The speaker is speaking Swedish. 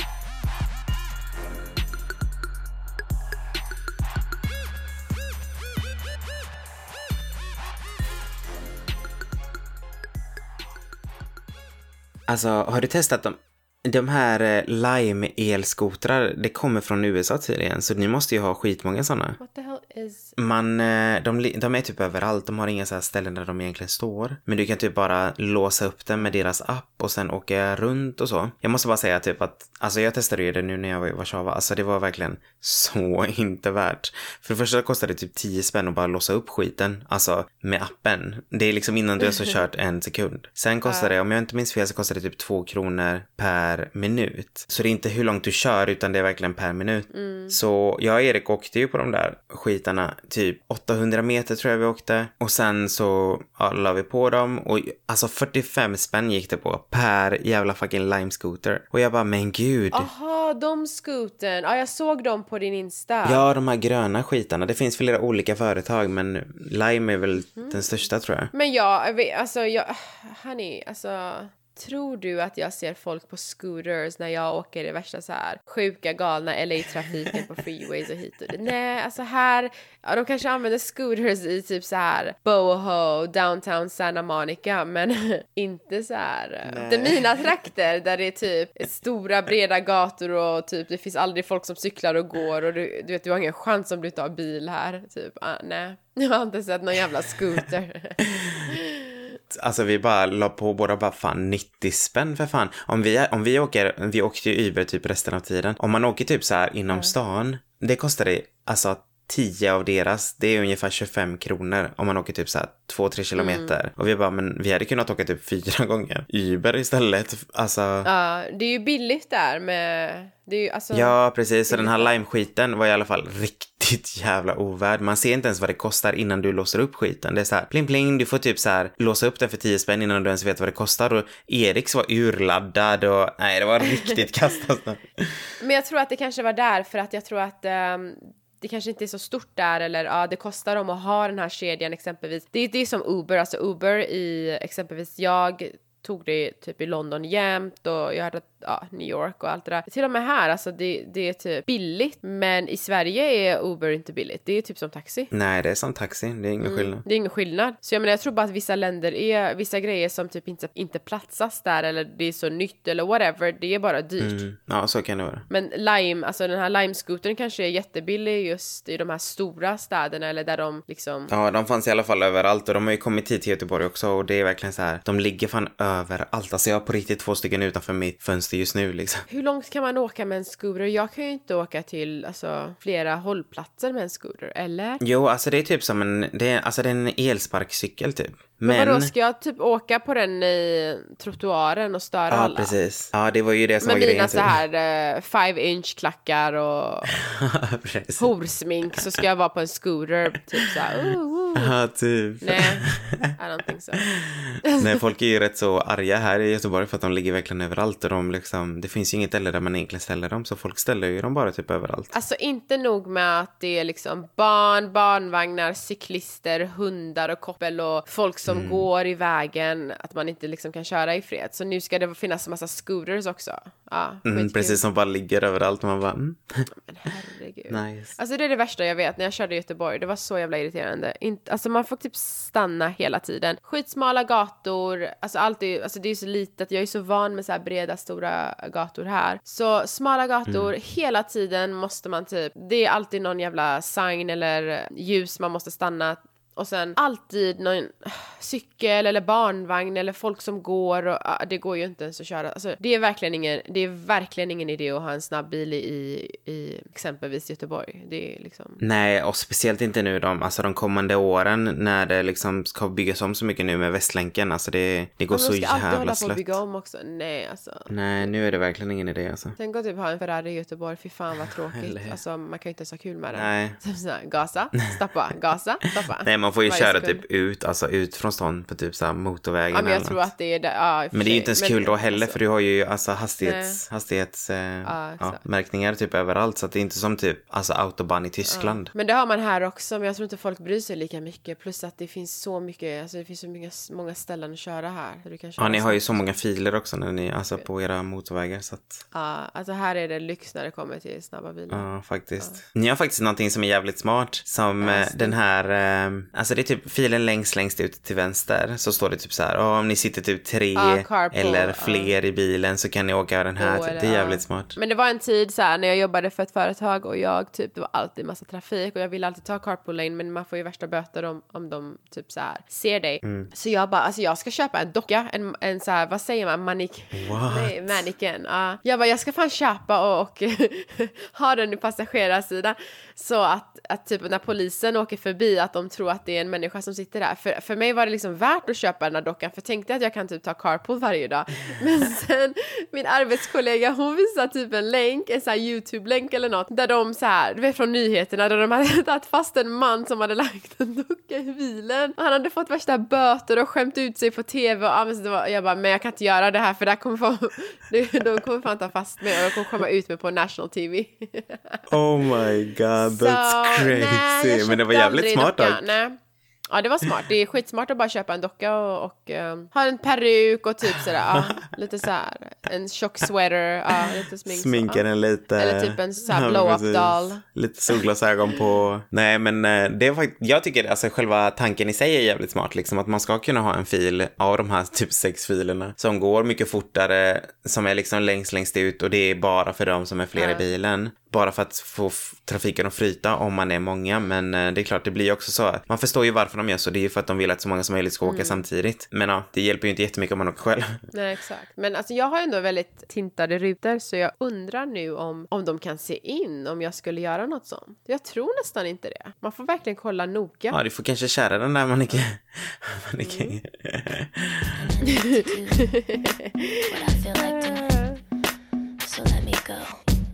Alltså, har du testat dem? De här eh, Lime-elskotrar, det kommer från USA tydligen, så ni måste ju ha skitmånga sådana. Is... Man, eh, de, de är typ överallt, de har inga så här ställen där de egentligen står. Men du kan typ bara låsa upp den med deras app och sen åka runt och så. Jag måste bara säga typ att, alltså jag testade ju det nu när jag var i Warszawa, alltså det var verkligen så inte värt. För det första kostade det typ 10 spänn att bara låsa upp skiten, alltså med appen. Det är liksom innan du ens har kört en sekund. Sen kostar det, om jag inte minns fel så kostar det typ 2 kronor per minut. Så det är inte hur långt du kör utan det är verkligen per minut. Så jag och Erik åkte ju på de där skitarna typ 800 meter tror jag vi åkte. Och sen så ja, la vi på dem och alltså 45 spänn gick det på per jävla fucking lime scooter. Och jag bara men gud. Aha, de skooten. Ja, jag såg dem på din Insta. Ja, de här gröna skitarna. Det finns flera olika företag men Lime är väl den största tror jag. Men ja, jag alltså jag... Honey, alltså... Tror du att jag ser folk på scooters när jag åker i värsta så här sjuka galna LA-trafiken på freeways och hit och dit? Nej, alltså här, ja de kanske använder scooters i typ så här Boho, downtown Santa Monica, men inte så här. Nej. Det är mina trakter där det är typ stora breda gator och typ det finns aldrig folk som cyklar och går och du, du vet du har ingen chans om du inte har bil här. Typ, ah, nej. Jag har inte sett någon jävla scooter. Alltså vi bara la på båda bara fan 90 spänn för fan. Om vi, om vi åker, vi åkte ju Uber typ resten av tiden. Om man åker typ så här inom stan, det kostar det alltså 10 av deras, det är ungefär 25 kronor om man åker typ så här 2-3 kilometer. Och vi bara, men vi hade kunnat åka typ fyra gånger Uber istället. Alltså, Ja, det är ju billigt där med... Det är ju alltså... ja precis. Så den här lime-skiten var i alla fall riktigt jävla ovärd. Man ser inte ens vad det kostar innan du låser upp skiten. Det är så här, pling pling, du får typ så här låsa upp den för 10 spänn innan du ens vet vad det kostar. Och Eriks var urladdad och nej, det var riktigt kast alltså. Men jag tror att det kanske var där för att jag tror att ehm, det kanske inte är så stort där eller ja, det kostar dem att ha den här kedjan exempelvis. Det, är- det är som Uber, alltså Uber i exempelvis jag tog det typ i London jämt och jag hade ja, New York och allt det där. Till och med här, alltså det, det är typ billigt men i Sverige är Uber inte billigt. Det är typ som taxi. Nej, det är som taxi. Det är ingen skillnad. Det är ingen skillnad. Så jag menar, jag tror bara att vissa länder är, vissa grejer som typ inte, inte platsas där eller det är så nytt eller whatever, det är bara dyrt. Mm. Ja, så kan det vara. Men Lime, alltså den här Lime-scootern kanske är jättebillig just i de här stora städerna eller där de liksom... Ja, de fanns i alla fall överallt och de har ju kommit hit till Göteborg också och det är verkligen så här. De ligger fan överallt. Alltså jag har på riktigt två stycken utanför mitt fönster måste just nu liksom. Hur långt kan man åka med en scooter? Jag kan ju inte åka till alltså, flera hållplatser med en scooter, eller? Jo, alltså det är typ som en, det är, alltså det är en elsparkcykel typ. Men Men, vadå, ska jag typ åka på den i trottoaren och störa ja alla? precis. Ja, det var ju det som Med var grejen. mina typ. så här eh, five inch klackar och horsmink så ska jag vara på en scooter typ så här. Uh, uh. Ja, typ. Nej, I don't think so. Nej, folk är ju rätt så arga här i Göteborg för att de ligger verkligen överallt och de liksom, det finns ju inget ställe där man egentligen ställer dem så folk ställer ju dem bara typ överallt. Alltså inte nog med att det är liksom barn, barnvagnar, cyklister, hundar och koppel och folk som Mm. går i vägen, att man inte liksom kan köra i fred. Så nu ska det finnas en massa scooters också. Ja, Mm, precis som bara ligger överallt man bara, mm, Men herregud. nice. Alltså det är det värsta jag vet när jag körde i Göteborg. Det var så jävla irriterande. Inte, alltså man får typ stanna hela tiden. Skitsmala gator, alltså allt är alltså det är så litet. Jag är så van med så här breda stora gator här. Så smala gator, hela tiden måste man typ, det är alltid någon jävla sign eller ljus man måste stanna och sen alltid någon cykel eller barnvagn eller folk som går och ah, det går ju inte ens att köra. Alltså, det är verkligen ingen, det är verkligen ingen idé att ha en snabb bil i, i exempelvis Göteborg. Det är liksom. Nej, och speciellt inte nu de, alltså de kommande åren när det liksom ska byggas om så mycket nu med Västlänken. Alltså det, det går så de ska alltid hålla jävla på att slött. bygga om också. Nej alltså. Nej, nu är det verkligen ingen idé alltså. Tänk att typ ha en Ferrari i Göteborg, fy fan vad tråkigt. Eller- Alltså man kan ju inte ens ha kul med den. Nej. Typ såhär, gasa, stoppa, gasa, stoppa. Nej, man får ju köra sekund. typ ut, alltså ut från stan på typ så här motorvägen Ja men jag eller tror något. att det är där, ja, Men det är ju inte ens kul då heller alltså, för du har ju alltså hastighets, hastighets eh, Ja, ja, märkningar typ överallt så att det är inte som typ alltså autobahn i Tyskland. Men det har man här också, men jag tror inte folk bryr sig lika mycket. Plus att det finns så mycket, alltså det finns så många, många ställen att köra här. Du kan köra Ja, ni har ju så många filer också när ni, alltså på era motorvägar så att Ja, alltså här är det lyx när det kommer till snabba bilar. Ja, faktiskt. Ni har faktiskt någonting som är jävligt smart. Som eh, den här, eh, alltså det är typ filen längst, längst ut till vänster. Så står det typ så här, "Ja, om ni sitter typ tre Ja, carpool, eller fler i bilen så kan ni åka den här. Då typ. det är jävligt smart. Men det var en tid så här när jag jobbade för ett företag och jag typ, det var alltid massa trafik och jag ville alltid ta carpool lane men man får ju värsta böter om, om de typ så här ser dig. Mm. Så jag bara, alltså jag ska köpa en docka, en, en så här, vad säger man, manik... What? Nej. Ja. Jag bara, jag ska fan köpa och, och ha den i passagerarsidan. Så att, att typ när polisen åker förbi att de tror att det är en människa som sitter där. För, för mig var det liksom värt att köpa den här dockan för tänkte att jag kan typ ta carpool varje dag. Men sen min arbetskollega hon visade typ en länk, en sån här YouTube-länk eller något där de så här, du vet från nyheterna där de hade tagit fast en man som hade lagt en docka i bilen. Och han hade fått värsta böter och skämt ut sig på tv och ja, var, jag bara, men jag kan inte göra det här för där kommer få, de kommer fan ta fast mig och de kommer komma ut mig på national tv. Oh my god, that's Så, crazy. nej, Men det var jävligt smart dock. Nej. Ja det var smart, det är skitsmart att bara köpa en docka och, och ehm, ha en peruk och typ sådär, ja, lite såhär, en tjock sweater, ja, lite smink. så, Sminka ja. den lite. Eller typ en sån här Ja, blow-up doll. Lite solglasögon på. Nej men eh, det är faktiskt, jag tycker alltså själva tanken i sig är jävligt smart liksom. Att man ska kunna ha en fil av de här typ sex filerna. Som går mycket fortare, som är liksom längst längst ut och det är bara för de som är fler i Ja. bilen. Bara för att få trafiken att flyta om man är många. Men eh, det är klart, det blir också så. Man förstår ju varför de gör så. Det är ju för att de vill att så många som möjligt ska Mm. åka samtidigt. Men ja, det hjälper ju inte jättemycket om man åker själv. Nej exakt. Men alltså jag har ändå väldigt tintade rutor så jag undrar nu om, om de kan se in om jag skulle göra något sånt. Jag tror nästan inte det. Man får verkligen kolla noga. Ja, du får kanske kära den där let me go